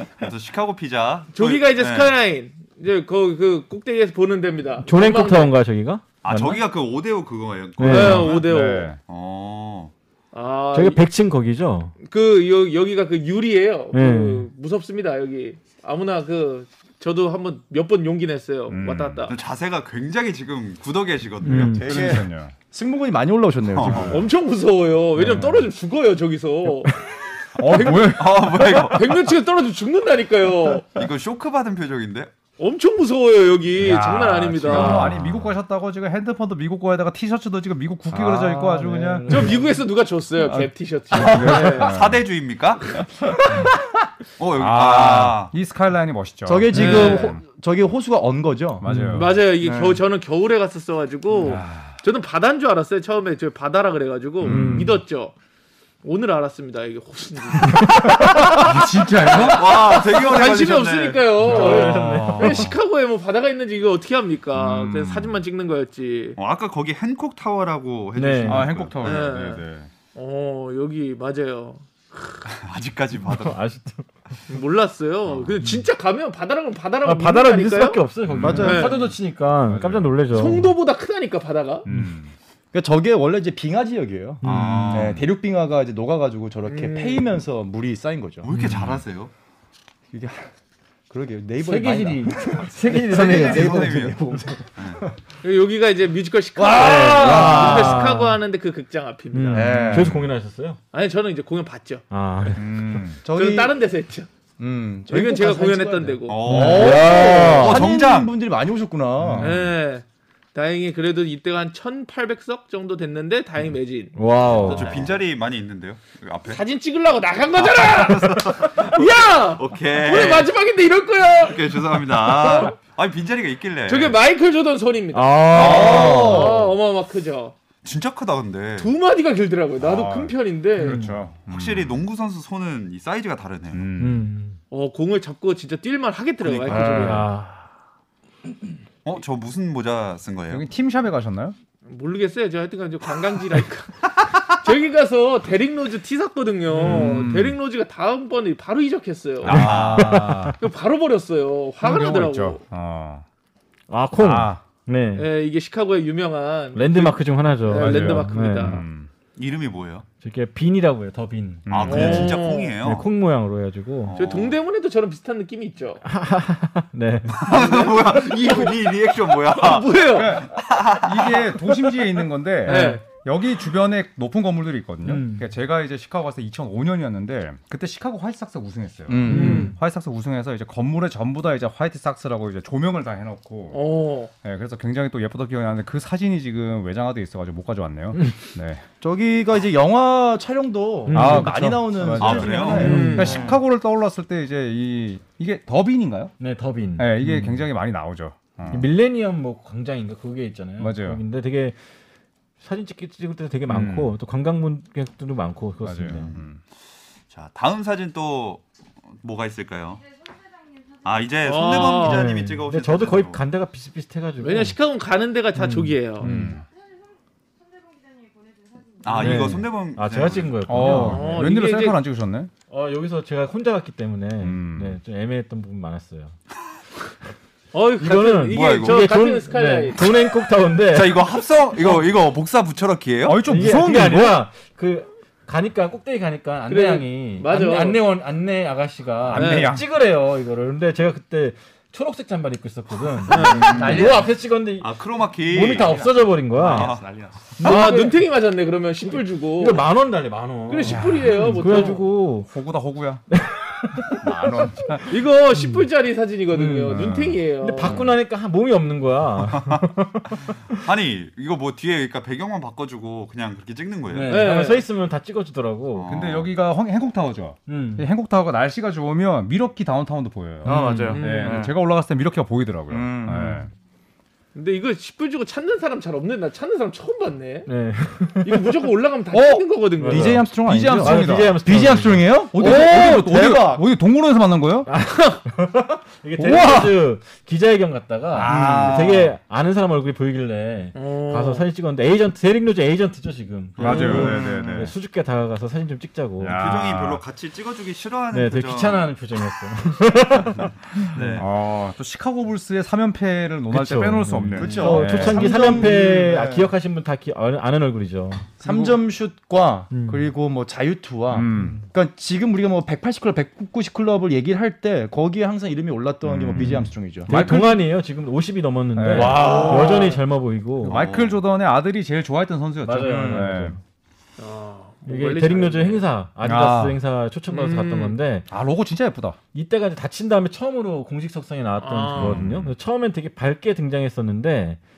그래서 시카고 피자. 저기가 이제 네. 스카이라인 이제 그, 그 꼭대기에서 보는 데입니다. 조랭크타운가 저기가? 아 저기가 그 5대5 그거예요. 네. 네, 오데오. 네. 어. 아, 저기 저기 100층 거기죠? 그 여, 여기가 그 유리예요. 네. 그 무섭습니다 여기. 아무나 그 저도 한번 몇 번 용기 냈어요. 음. 왔다 갔다. 자세가 굉장히 지금 굳어 계시거든요. 음. 되게- 그러니까요. 승모근이 많이 올라오셨네요. 지금. 어. 엄청 무서워요. 네. 왜냐면 떨어지면 죽어요 저기서. 어 뭐야? 아 뭐야 이거? 백면치가 떨어지면 죽는다니까요. 이거 쇼크 받은 표정인데? 엄청 무서워요 여기. 야, 장난 지금 아닙니다. 아니 미국 가셨다고 지금 핸드폰도 미국 거에다가 티셔츠도 지금 미국 국기 그려져 있고 아주 네. 그냥 저 미국에서 누가 줬어요 갭 티셔츠. 아, 네. 아, 사대주입니 까 어 여기 아, 아. 이 스카이라인이 멋있죠. 저게 지금 네. 호, 저게 호수가 언 거죠? 맞아요. 음, 맞아요. 이게 겨우 저는 겨울에 갔었어가지고 저는 바다인 줄 알았어요. 처음에 저 바다라 그래가지고 믿었죠. 오늘 알았습니다. 이게 호수인 줄. 아, 진짜요? 와 되게 오래 관심이 걸리셨네. 어, 어. 없으니까요. 왜 시카고에 뭐 바다가 있는지 이거 어떻게 합니까? 음. 그냥 사진만 찍는 거였지. 어, 아까 거기 헨콕 타워라고 네. 해주신 아 행복 타워. 네. 네. 네. 어 여기 맞아요. 아직까지 음. 받아. 아쉽다. 몰랐어요. 근데 진짜 가면 바다라고 하면 바다라고 아, 바다를 믿을 믿는다니까요? 수밖에 없어요. 거기. 맞아요. 파도도 치니까 깜짝 놀래죠. 송도보다 크다니까 바다가. 음. 그러니까 저게 원래 이제 빙하 지역이에요. 아. 네, 대륙 빙하가 이제 녹아가지고 저렇게 음. 패이면서 물이 쌓인 거죠. 왜 이렇게 잘하세요? 이게 그러게요. 네이버에 많이 세계지리. 세계지리 선생님. 네, 세계지리 선생님이에요. 여기가 이제 뮤지컬 시카고. 와! 뮤지컬 시카고 하는데 그 극장 앞입니다. 음. 네. 저기서 공연하셨어요? 아니 저는 이제 공연 봤죠. 아. 음. 나. 저기 저는 다른 데서 했죠. 음, 저희 여기는 제가 꼭 가서 사진 공연했던 찍어야 돼요. 데고. 네. 어. 야. 어, 정장. 한인 분들이 많이 오셨구나. 예. 다행히 그래도 이때가 한 1,800석 정도 됐는데 다행히 음. 매진. 와우. 어, 저 빈자리 많이 있는데요. 여기 앞에. 사진 찍으려고 나간 거잖아. 야! 오케이. 네. 오늘 마지막인데 이럴 거야. 오케이 죄송합니다. 아니 빈자리가 있길래. 저게 마이클 조던 손입니다. 아. 어, 아. 어마어마 크죠. 진짜 크다 근데. 두 마디가 길더라고요. 나도 아, 큰 편인데. 그렇죠. 음. 확실히 농구 선수 손은 이 사이즈가 다르네요. 음. 음. 어, 공을 잡고 진짜 뛸만 하겠더라고요. 그러니까. 마이클 조던. 아. 어, 저 무슨 모자 쓴 거예요? 여기 팀샵에 가셨나요? 모르겠어요. 저 하여튼 이제 관광지라니까. 저기 가서 데릭 로즈 티 샀거든요. 음. 데릭 로즈가 다음번에 바로 이적했어요. 아. 그거 바로 버렸어요. 화가 그런 경우가 나더라고. 있죠. 어. 아, 콩. 아. 네. 예, 이게 시카고의 유명한 랜드마크 중 하나죠. 네, 맞아요. 랜드마크입니다. 네. 음. 이름이 뭐예요? 저게 빈이라고 해요. 더 빈. 아, 그냥 음. 진짜 오. 어. 콩이에요. 네, 콩 모양으로 해가지고. 어. 저 동대문에도 저런 비슷한 느낌이 있죠. 네. 뭐야? 이, 이 리액션 뭐야? 아, 네. 뭐예요? 이게 도심지에 있는 건데 네. 여기 주변에 높은 건물들이 있거든요. 음. 그러니까 제가 이제 시카고 가서 2005년이었는데 그때 시카고 화이트삭스 우승했어요. 음. 화이트삭스 우승해서 이제 건물에 전부 다 이제 화이트삭스라고 이제 조명을 다 해놓고 어. 네, 그래서 굉장히 또 예쁘다 기억이 나는데 그 사진이 지금 외장화돼 있어가지고 못 가져왔네요. 네. 저기가 이제 영화 촬영도 음. 아, 아, 많이 그쵸. 나오는 맞아요. 아, 스타일 중에 그래요? 하나예요. 네. 음. 그러니까 시카고를 떠올랐을 때 이제 이 이게 더빈인가요? 네, 더 빈. 네, 이게 굉장히 많이 나오죠. 어. 이 밀레니엄 뭐 광장인가 그게 있잖아요. 맞아요. 음. 근데 되게 사진 찍기 찍을 때도 되게 많고 또 관광객들도 많고 그렇습니다. 네. 맞아요. 음. 자 다음 사진 또 뭐가 있을까요? 이제 손 회장님 사진 아 이제 아, 손대범 기자님이 네. 찍어오신 근데 저도 거의 사진으로. 간데가 비슷비슷해가지고. 왜냐 시카고는 가는 데가 다 음. 저기예요. 음. 사실 손- 손대범 기자님이 보내준 사진이에요. 아 네. 이거 손대범 아 기자님 제가 찍은 거였군요. 어. 어, 어, 웬일로 이게 이제- 셀카를 안 찍으셨네? 여기서 제가 혼자 갔기 때문에 음. 네, 좀 애매했던 부분 많았어요. 어이 이거는 같은, 이게 뭐야, 이거? 저 이게 같은 돈- 스카이라인. 네, 돈앤 꼭타운데. 자 이거 합성 어. 이거 이거 복사 부처럭기예요? 아니 좀 무서운 게 아니야? 아니라 그 가니까 꼭대기 가니까 그래, 안내양이 맞아. 안내, 안내원 안내 아가씨가 네. 안내양. 찍으래요 이거를 근데 제가 그때 초록색 잠바를 입고 있었거든 난리 앞에 찍었는데 아 크로마키 몸이 다 없어져 버린 거야 아, 아 눈탱이 맞았네 그러면 10불 네. 주고. 이거 만 원 달래 만원 그래 10불이에요 보통. 그래가지고 호구다 호구야. 만 원. 이거 10불짜리 사진이거든요. 음. 눈탱이에요. 음. 근데 받고 나니까 한 몸이 없는 거야 아니 이거 뭐 뒤에 그러니까 배경만 바꿔주고 그냥 그렇게 찍는 거예요. 네. 네. 가만 서 있으면 다 찍어주더라고 어. 근데 여기가 헝- 행콕타워죠. 음. 이 행콕타워가 날씨가 좋으면 미러키 다운타운도 보여요. 아 맞아요. 음. 네, 네. 제가 올라갔을 때 미러키가 보이더라고요. 음. 네. 근데 이거 10불 주고 찾는 사람 잘 없네. 나 찾는 사람 처음 봤네. 네. 이거 무조건 올라가면 다 어? 찾는 거거든요. DJ 암스트롱 DJ 아니죠? 암스트롱이다. DJ 암스트롱. DJ 암스트롱이에요? 어디 어디 대박. 어디 동물원에서 만난 거예요? 이게 텔레비즈 기자회견 갔다가 아. 되게 아는 사람 얼굴이 보이길래 어. 가서 사진 찍었는데 에이전트 대릭로즈 에이전트죠 지금 맞아요. 네, 수줍게 다가가서 사진 좀 찍자고 야. 표정이 아. 별로 같이 찍어주기 싫어하는 네, 되게 표정. 귀찮아하는 표정이었어요. 네. 아, 또 시카고 불스의 3연패를 논할 때 그쵸. 빼놓을 수 음. 없네요. 그쵸. 어, 네. 초창기 삼 3연패 점, 아, 네. 기억하신 분 다 아는 얼굴이죠. 3점 슛과 음. 그리고 뭐 자유투와 음. 그러니까 지금 우리가 뭐 180클럽, 190클럽을 얘기를 할 때 거기에 항상 이름이 올랐던 게 뭐 음. 비지 암스트롱이죠. 되게 동안이에요. 지금 50이 넘었는데 네. 여전히 젊어 보이고 마이클 조던의 아들이 제일 좋아했던 선수였죠. 맞아요. 음. 맞아요. 네. 아, 뭐 이게 멀리 데릭로즈 찾았네. 행사 아디다스 아. 행사 초청받아서 음. 갔던 건데 아 로고 진짜 예쁘다. 이때가 이제 다친 다음에 처음으로 공식 석상에 나왔던 아. 거거든요. 그래서 처음엔 되게 밝게 등장했었는데